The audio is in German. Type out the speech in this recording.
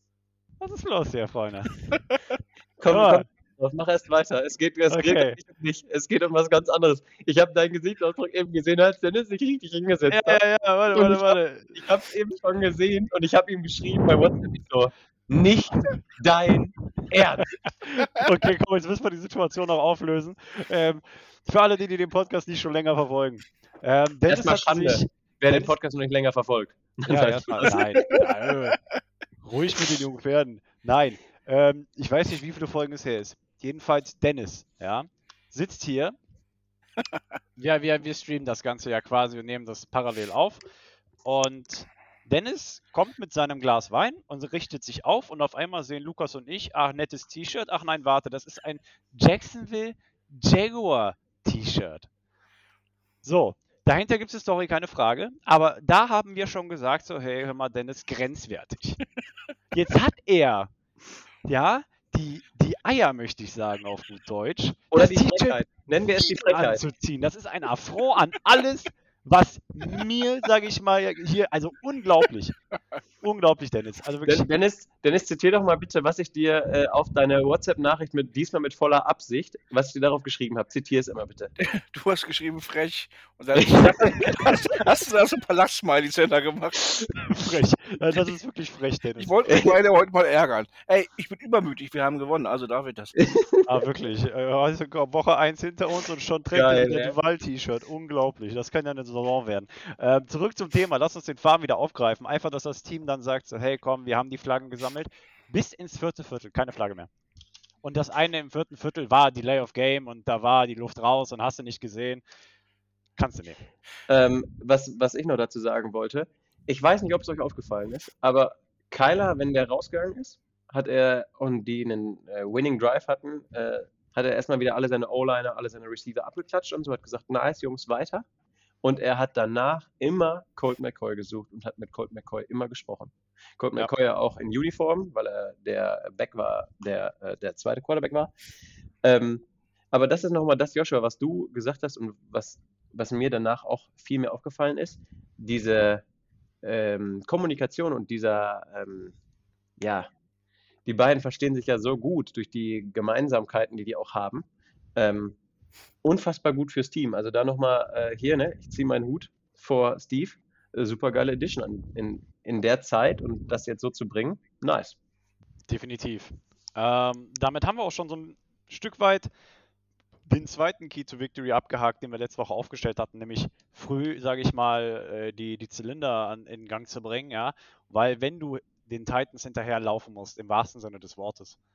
was ist los hier, Freunde? komm, komm, komm, mach erst weiter. Es geht, es okay. geht nicht um dich. Es geht um was ganz anderes. Ich habe deinen Gesichtsausdruck eben gesehen, als Dennis sich richtig hingesetzt ja, hat. Ja, ja, warte, warte, warte. Ich habe es eben schon gesehen und ich habe ihm geschrieben bei WhatsApp so, nicht dein Ernst. Okay, komm, jetzt müssen wir die Situation noch auflösen. Ähm, für alle, die, die den Podcast nicht schon länger verfolgen. Ähm, Dennis erstmal Schande, sich, wer Dennis, den Podcast noch nicht länger verfolgt. Ja, erstmal, nein, nein, ruhig mit den jungen Pferden. Nein, ähm, ich weiß nicht, wie viele Folgen es her ist. Jedenfalls Dennis, ja, sitzt hier. ja, wir, wir streamen das Ganze ja quasi, wir nehmen das parallel auf. Und Dennis kommt mit seinem Glas Wein und richtet sich auf und auf einmal sehen Lukas und ich, ach, nettes T-Shirt. Ach nein, warte, das ist ein Jacksonville Jaguar T-Shirt. So, dahinter gibt es Story, keine Frage. Aber da haben wir schon gesagt, so, hey, hör mal, Dennis, grenzwertig. Jetzt hat er, ja, die, die Eier, möchte ich sagen, auf gut Deutsch. Oder die Frechheit. Nennen wir es die Frechheit. Anzuziehen. Das ist ein Affront an alles, was mir, sage ich mal, hier, also unglaublich. unglaublich, Dennis. Also wirklich. Dennis, Dennis, zitier doch mal bitte, was ich dir äh, auf deine WhatsApp-Nachricht mit diesmal mit voller Absicht, was ich dir darauf geschrieben habe. Zitier es immer bitte. Du hast geschrieben frech und dann hast, hast, du da so ein paar Lachsmilies gemacht. frech. Das ist wirklich frech, Dennis. Ich wollte mich beide heute mal ärgern. Ey, ich bin übermütig, wir haben gewonnen, also darf ich das. ah, wirklich. Also, Woche 1 hinter uns und schon trägt er ein Duval-T-Shirt. Unglaublich. Das kann ja eine Saison werden. Ähm, zurück zum Thema. Lass uns den Farm wieder aufgreifen. Einfach, dass das Team dann sagt, so, hey, komm, wir haben die Flaggen gesammelt. Bis ins vierte Viertel, keine Flagge mehr. Und das eine im vierten Viertel war Delay of Game und da war die Luft raus und hast du nicht gesehen. Kannst du nehmen. Ähm, was, was ich noch dazu sagen wollte, ich weiß nicht, ob es euch aufgefallen ist, aber Kyler, wenn der rausgegangen ist, hat er und die einen äh, Winning Drive hatten, äh, hat er erstmal wieder alle seine O-Liner, alle seine Receiver abgeklatscht und so hat gesagt, nice, Jungs, weiter. Und er hat danach immer Colt McCoy gesucht und hat mit Colt McCoy immer gesprochen. Colt ja. McCoy ja auch in Uniform, weil er der Back war, der, äh, der zweite Quarterback war. Ähm, aber das ist nochmal das, Joshua, was du gesagt hast und was, was mir danach auch viel mehr aufgefallen ist. Diese ähm, Kommunikation und dieser, ähm, ja, die beiden verstehen sich ja so gut durch die Gemeinsamkeiten, die die auch haben. Ähm, unfassbar gut fürs Team. Also da nochmal äh, hier, ne, ich ziehe meinen Hut vor Steve. Äh, super geile Edition in, in der Zeit und das jetzt so zu bringen, nice. Definitiv. Ähm, damit haben wir auch schon so ein Stück weit den zweiten Key to Victory abgehakt, den wir letzte Woche aufgestellt hatten, nämlich früh, sage ich mal, äh, die, die Zylinder an, in Gang zu bringen, ja, weil wenn du den Titans hinterher laufen musst, im wahrsten Sinne des Wortes,